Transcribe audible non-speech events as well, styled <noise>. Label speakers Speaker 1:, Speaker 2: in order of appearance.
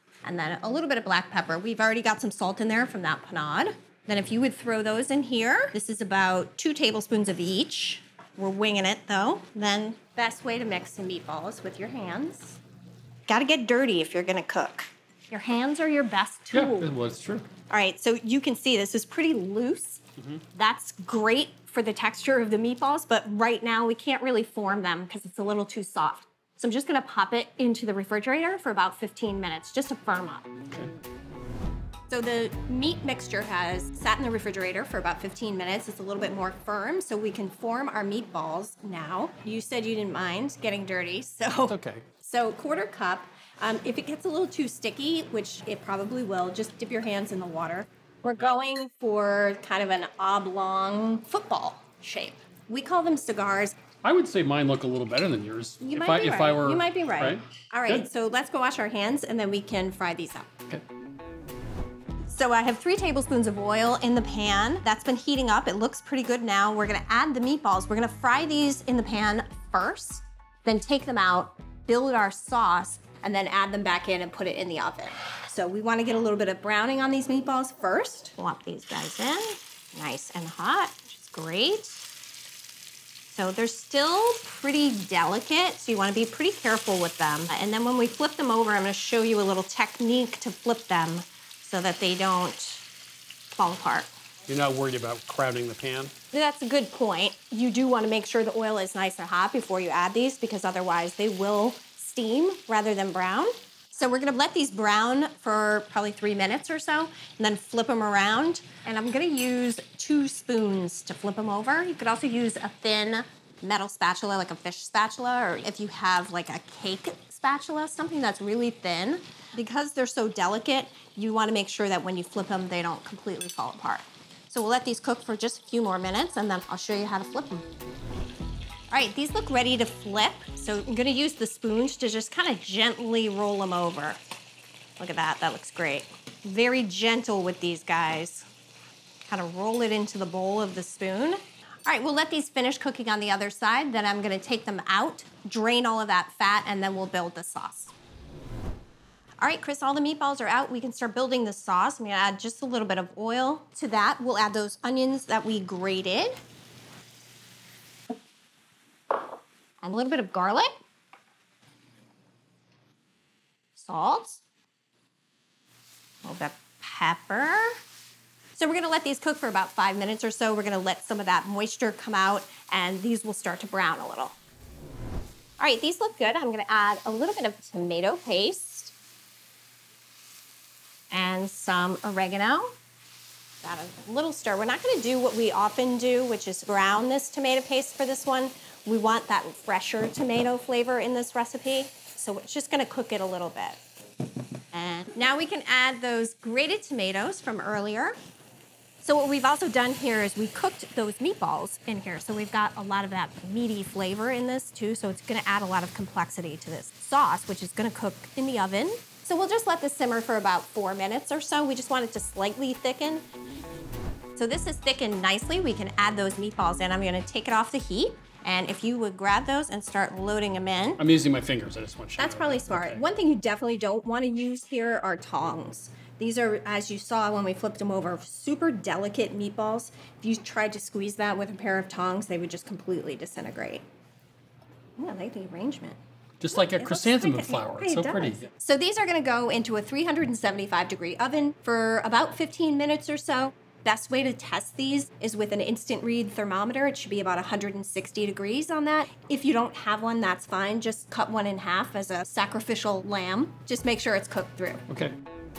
Speaker 1: and then a little bit of black pepper. We've already got some salt in there from that panade. Then if you would throw those in here, this is about two tablespoons of each. We're winging it though. Then best way to mix some meatballs with your hands. Gotta get dirty if you're gonna cook. Your hands are your best tool.
Speaker 2: Yeah,
Speaker 1: tool.
Speaker 2: well, it's true.
Speaker 1: All right, so you can see this is pretty loose. Mm-hmm. That's great for the texture of the meatballs, but right now we can't really form them because it's a little too soft. So I'm just gonna pop it into the refrigerator for about 15 minutes just to firm up. So the meat mixture has sat in the refrigerator for about 15 minutes. It's a little bit more firm, so we can form our meatballs now. You said you didn't mind getting dirty, <laughs> so
Speaker 2: It's okay.
Speaker 1: so quarter cup. Um, if it gets a little too sticky, which it probably will, just dip your hands in the water. We're going for kind of an oblong football shape. We call them cigars.
Speaker 2: I would say mine look a little better than yours.
Speaker 1: You
Speaker 2: if
Speaker 1: might
Speaker 2: I,
Speaker 1: be
Speaker 2: if
Speaker 1: right.
Speaker 2: I were,
Speaker 1: you might be right. All right,
Speaker 2: Good.
Speaker 1: so let's go wash our hands and then we can fry these up.
Speaker 2: Okay.
Speaker 1: So I have three tablespoons of oil in the pan. That's been heating up. It looks pretty good now. We're gonna add the meatballs. We're gonna fry these in the pan first, then take them out, build our sauce, and then add them back in and put it in the oven. So we wanna get a little bit of browning on these meatballs first. Plop these guys in, nice and hot, which is great. So they're still pretty delicate, so you wanna be pretty careful with them. And then when we flip them over, I'm gonna show you a little technique to flip them so that they don't fall apart.
Speaker 2: You're not worried about crowding the pan.
Speaker 1: That's a good point. You do want to make sure the oil is nice and hot before you add these because otherwise they will steam rather than brown. So we're gonna let these brown for probably three minutes or so and then flip them around. And I'm gonna use two spoons to flip them over. You could also use a thin metal spatula, like a fish spatula, or if you have like a cake spatula, something that's really thin. Because they're so delicate, you wanna make sure that when you flip them, they don't completely fall apart. So we'll let these cook for just a few more minutes and then I'll show you how to flip them. All right, these look ready to flip. So I'm gonna use the spoons to just kind of gently roll them over. Look at that, that looks great. Very gentle with these guys. Kind of roll it into the bowl of the spoon. All right, we'll let these finish cooking on the other side. Then I'm gonna take them out, drain all of that fat, and then we'll build the sauce. All right, Chris, all the meatballs are out. We can start building the sauce. I'm gonna add just a little bit of oil to that. We'll add those onions that we grated. And a little bit of garlic. Salt. A little bit of pepper. So we're gonna let these cook for about five minutes or so. We're gonna let some of that moisture come out and these will start to brown a little. All right, these look good. I'm gonna add a little bit of tomato paste and some oregano. Got a little stir. We're not gonna do what we often do, which is brown this tomato paste for this one. We want that fresher tomato flavor in this recipe. So it's just gonna cook it a little bit. And now we can add those grated tomatoes from earlier. So what we've also done here is we cooked those meatballs in here. So we've got a lot of that meaty flavor in this too. So it's gonna add a lot of complexity to this sauce, which is gonna cook in the oven. So we'll just let this simmer for about four minutes or so. We just want it to slightly thicken. So this is thickened nicely. We can add those meatballs in. I'm gonna take it off the heat. And if you would grab those and start loading them in.
Speaker 2: I'm using my fingers. I just want to show
Speaker 1: That's probably smart.
Speaker 2: Okay.
Speaker 1: One thing you definitely don't want to use here are tongs These are, as you saw when we flipped them over, super delicate meatballs. If you tried to squeeze that with a pair of tongs, they would just completely disintegrate. Ooh, I like the arrangement.
Speaker 2: Just like a
Speaker 1: It
Speaker 2: chrysanthemum flower. It's so pretty.
Speaker 1: So these are going to go into a 375 degree oven for about 15 minutes or so. Best way to test these is with an instant read thermometer. It should be about 160 degrees on that. If you don't have one, that's fine. Just cut one in half as a sacrificial lamb. Just make sure it's cooked through.
Speaker 2: Okay.